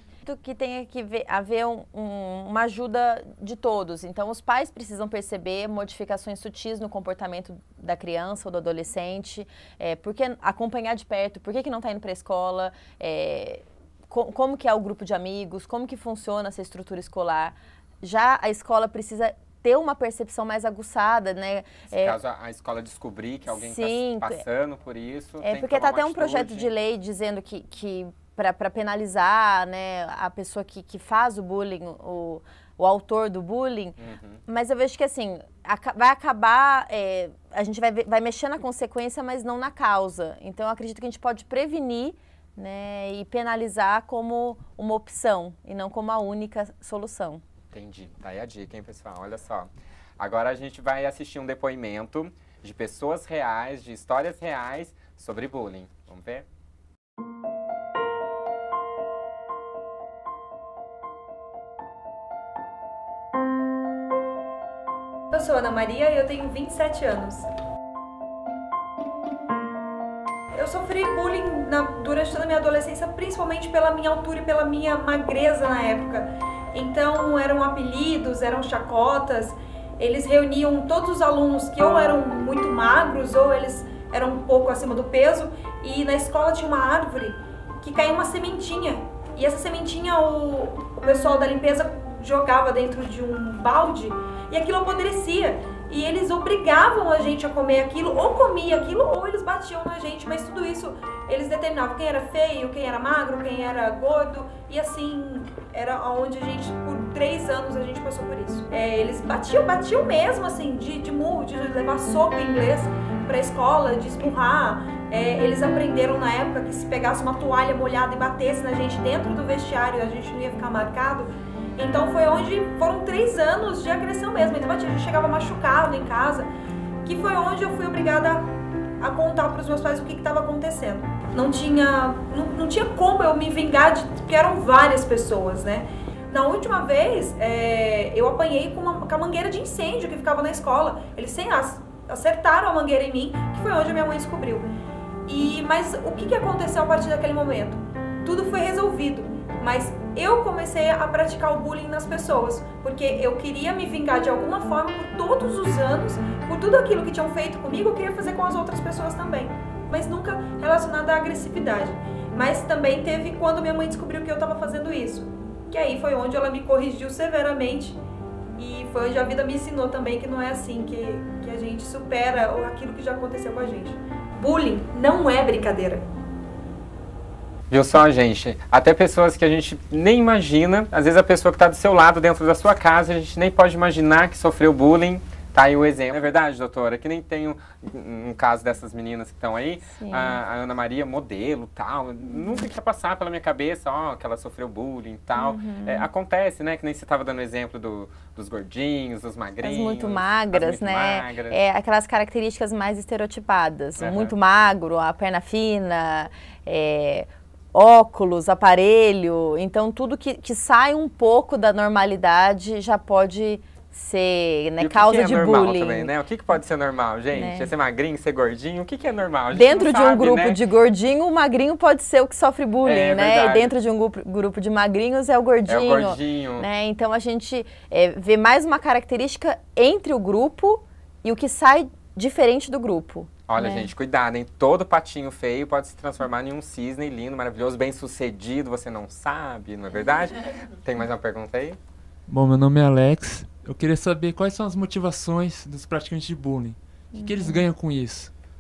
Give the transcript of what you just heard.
Que tenha que ver- haver um- um- uma ajuda de todos. Então, os pais precisam perceber modificações sutis no comportamento da criança ou do adolescente, é, porque acompanhar de perto, por que, que não está indo para a escola, é, co- como que é o grupo de amigos, como que funciona essa estrutura escolar. Já a escola precisa ter uma percepção mais aguçada, né? Se É, caso a, escola descobrir que alguém está passando por isso, é porque que tá tomar até um projeto de lei dizendo que, que para penalizar né, a pessoa que, que faz o bullying, o, o autor do bullying, Uhum. mas eu vejo que assim, vai acabar, é, a gente vai, vai mexer na consequência, mas não na causa. Então eu acredito que a gente pode prevenir né, e penalizar como uma opção e não como a única solução. Entendi. Tá aí a dica, hein, pessoal? Olha só. Agora a gente vai assistir um depoimento de pessoas reais, de histórias reais sobre bullying. Vamos ver? Eu sou Ana Maria e eu tenho 27 anos. Eu sofri bullying na- durante toda a minha adolescência, principalmente pela minha altura e pela minha magreza na época. Então eram apelidos, eram chacotas. Eles reuniam todos os alunos que ou eram muito magros ou eles eram um pouco acima do peso. E na escola tinha uma árvore que caía uma sementinha. E essa sementinha o, o pessoal da limpeza jogava dentro de um balde e aquilo apodrecia. E eles obrigavam a gente a comer aquilo, ou comia aquilo, ou eles batiam na gente, mas tudo isso eles determinavam quem era feio, quem era magro, quem era gordo, e assim, era onde a gente, por três anos, a gente passou por isso. É, eles batiam, batiam mesmo, assim, de, de murro, de levar soco em inglês pra escola, de esmurrar. É, eles aprenderam na época que se pegasse uma toalha molhada e batesse na gente dentro do vestiário, a gente não ia ficar marcado. Então foi onde foram três anos de agressão mesmo. Então a gente chegava machucado em casa, que foi onde eu fui obrigada a contar para os meus pais o que estava acontecendo. Não tinha, não, não tinha como eu me vingar, de, porque eram várias pessoas, né? Na última vez, é, eu apanhei com, uma, com a mangueira de incêndio que ficava na escola. Eles sem acertaram a mangueira em mim, que foi onde a minha mãe descobriu. E mas o que, que aconteceu a partir daquele momento? Tudo foi resolvido, mas eu comecei a praticar o bullying nas pessoas, porque eu queria me vingar de alguma forma por todos os anos, por tudo aquilo que tinham feito comigo, eu queria fazer com as outras pessoas também, mas nunca relacionado à agressividade. Mas também teve quando minha mãe descobriu que eu estava fazendo isso, que aí foi onde ela me corrigiu severamente e foi onde a vida me ensinou também que não é assim que, que a gente supera aquilo que já aconteceu com a gente. Bullying não é brincadeira. Viu só, gente? Até pessoas que a gente nem imagina, às vezes a pessoa que está do seu lado, dentro da sua casa, a gente nem pode imaginar que sofreu bullying. Tá aí o exemplo. É verdade, doutora? Que nem tem um, um caso dessas meninas que estão aí, a, a Ana Maria, modelo tal. Nunca ia passar pela minha cabeça, ó, que ela sofreu bullying e tal. Uhum. É, acontece, né? Que nem você estava dando exemplo do- dos gordinhos, dos As magrinhos. muito as magras, muito né? magras. É, aquelas características mais estereotipadas. Aham. Muito magro, a perna fina, é, óculos, aparelho. Então, tudo que, que sai um pouco da normalidade já pode ser né, o que causa que é de normal bullying. também, né? O que, que pode ser normal, gente? Né? É ser magrinho, ser gordinho? O que, que é normal? Dentro de um sabe, grupo né? de gordinho, o magrinho pode ser o que sofre bullying, É, né? E dentro de um grupo, grupo de magrinhos é o gordinho. gordinho. Né? Então a gente é, vê mais uma característica entre o grupo e o que sai diferente do grupo. Olha, né? gente, cuidado, hein? Todo patinho feio pode se transformar em um cisne lindo, maravilhoso, bem sucedido, você não sabe, não é verdade? Tem mais uma pergunta aí? Bom, meu nome é Alex. Eu queria saber quais são as motivações dos praticantes de bullying. O que, que eles Uhum. ganham com isso?